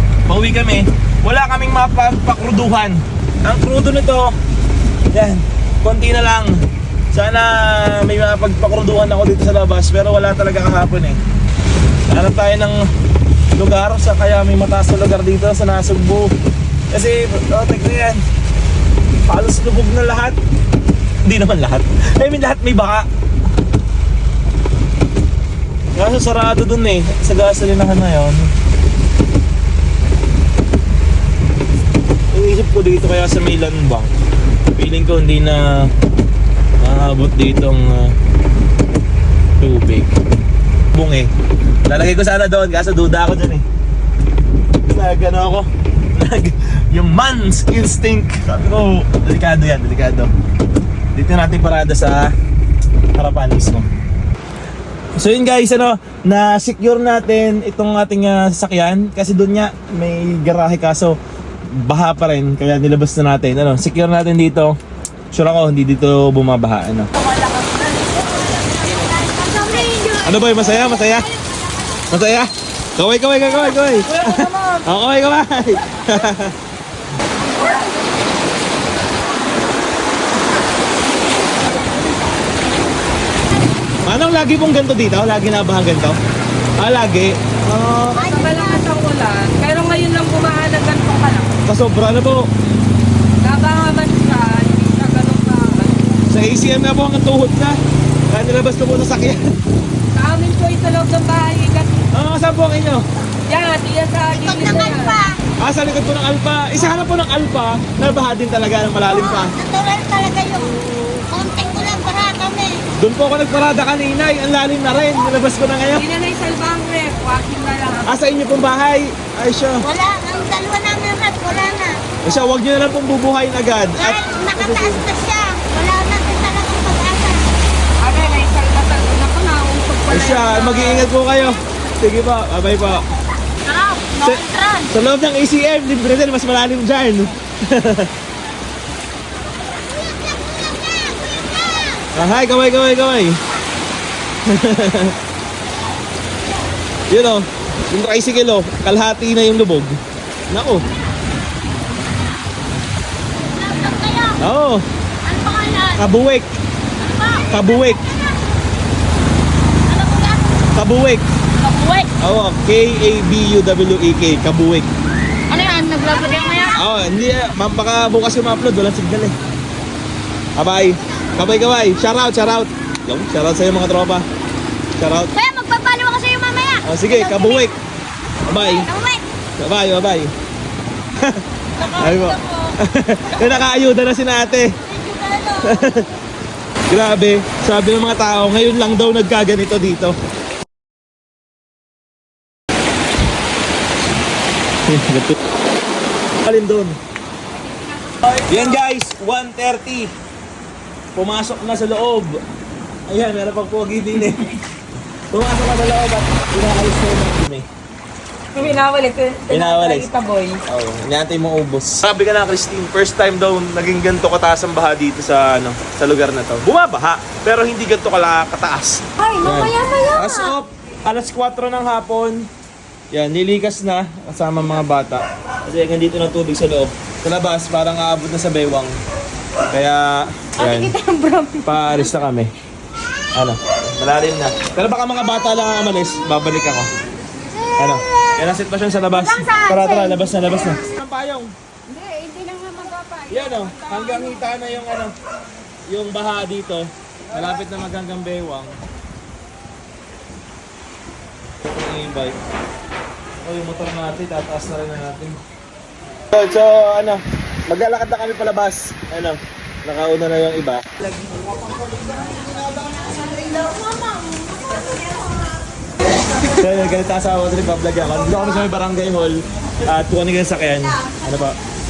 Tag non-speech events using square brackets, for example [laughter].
pauwi kami, wala kaming mapagpakruduhan. Ang krudo nito, yan, konti na lang. Sana may mapagpakruduhan ako dito sa labas, pero wala talaga kahapon eh. Hanap tayo ng lugar sa kaya may mataas na lugar dito sa Nasugbu. Kasi, oh, tignan yan. Halos lubog na lahat. Hindi naman lahat. I mean, lahat may baka. Kaso sarado dun eh. Sa gasolinahan na yon. Iniisip ko dito kaya sa Milan Bank. Feeling ko hindi na maabot dito ang ah, tubig. Bung eh. Lalagay ko sana doon kaso duda ako dun eh. [laughs] Nag ano ako. Nag, yung man's instinct. Sabi ko, delikado yan, delikado. Dito natin parada sa harapan mismo. So yun guys, ano, na-secure natin itong ating ah, sasakyan kasi doon nga may garahe kaso baha pa rin kaya nilabas na natin. Ano, secure natin dito. Sure ako hindi dito bumabaha ano. Ano ba, masaya, masaya? Masaya? Kaway, kaway, kaway, kaway. [laughs] Oh, kaway, kaway. [laughs] Manong lagi pong ganito dito? Lagi nabahan ganito? Ah, lagi. Ah, Malakas ang ulan, pero ngayon lang bumahan ng ganitong kalak. kasobra na po. Nabangaman siya, hindi siya ganun ka. Sa ACM nga po ang tuhod na. Kaya nilabas ko po sa sakyan. Sa amin po ito loob ng bahay. Ah, saan po ang inyo? Yan, diyan sa gilid na yan. Ah, sa likod po ng Alpa. Isa hanap po ng Alpa, nabaha din talaga ng malalim pa. Natural talaga yung konting. Doon po ako nagparada kanina, eh. ang lalim na rin. Nilabas ko na ngayon. Hindi na naisalbang ref, walking na lang. Ah, sa inyo pong bahay. Ay siya. Wala, ang dalawa namin rat, wala na. Ay siya, huwag nyo na lang pong bubuhayin agad. At Dahil nakataas na siya. Wala na talagang pag-asa. Abe, naisalbatan ko na ko na, umpag ay pala. siya, yung- mag-iingat po kayo. Sige po, abay po. Tara, no Sa, entran. sa loob ng ACM, libre din, mas malalim dyan. [laughs] ah, hi, kaway, kaway, kaway. [laughs] Yun o, yung tricycle o, kalahati na yung lubog. Nako. Oo, Ano pangalan? kabuwik. Kabuwik. Kabuwik. Kabuhay. Oo, K-A-B-U-W-E-K. Kabuwik. Ano yan? Nag-vlog yan ngayon? Oo, hindi. Ma- baka bukas yung ma-upload. Walang signal eh. Abay. Kabay, kabay. Shout out, shout out. Yung, shout out sa'yo mga tropa. Shout out. Kuya, magpapalo ako sa'yo mamaya. Oh, sige, kabuwik. Abay. Kabuhay. Abay, abay. Ay mo. Kaya [laughs] nakaayuda na si ate. [laughs] Grabe. Sabi ng mga tao, ngayon lang daw nagkaganito dito. [laughs] Alin doon? Yan guys, 1.30. Pumasok na sa loob. Ayan, meron pang pogi din eh. Pumasok na sa loob at inaalis na yung dumi. Pinawalik. Pinawalik. Kita boy. Oo, oh, inaantay mo ubos. Sabi ka na, Christine, first time daw naging ganito kataas ang baha dito sa ano sa lugar na to. Bumabaha, pero hindi ganito kala kataas. Ay, mamaya-maya. As of alas 4 ng hapon, yan, nilikas na kasama mga bata. Kasi nandito na tubig sa loob. Sa labas, parang aabot na sa baywang. Kaya, yan, Kita yung bro. paalis na kami. Ano, malalim na. Pero baka mga bata lang ang amalis, babalik ako. Ano, yan ang sitwasyon sa labas. Tara, tara, labas na, labas na. Ang payong. Hindi, hindi lang naman papay. Yan o, hanggang hita na yung ano, yung baha dito. Malapit na maganggang baywang. Ito na yung bike. Oh, yung motor natin, tataas na rin na natin. So, so ano, maglalakad na kami palabas. Ano, nakauna na yung iba. Yun, ganito asawa ko rin pa-vlog ako. Dito kami sa may barangay hall. At kukunin ko yung sakyan. Ano pa?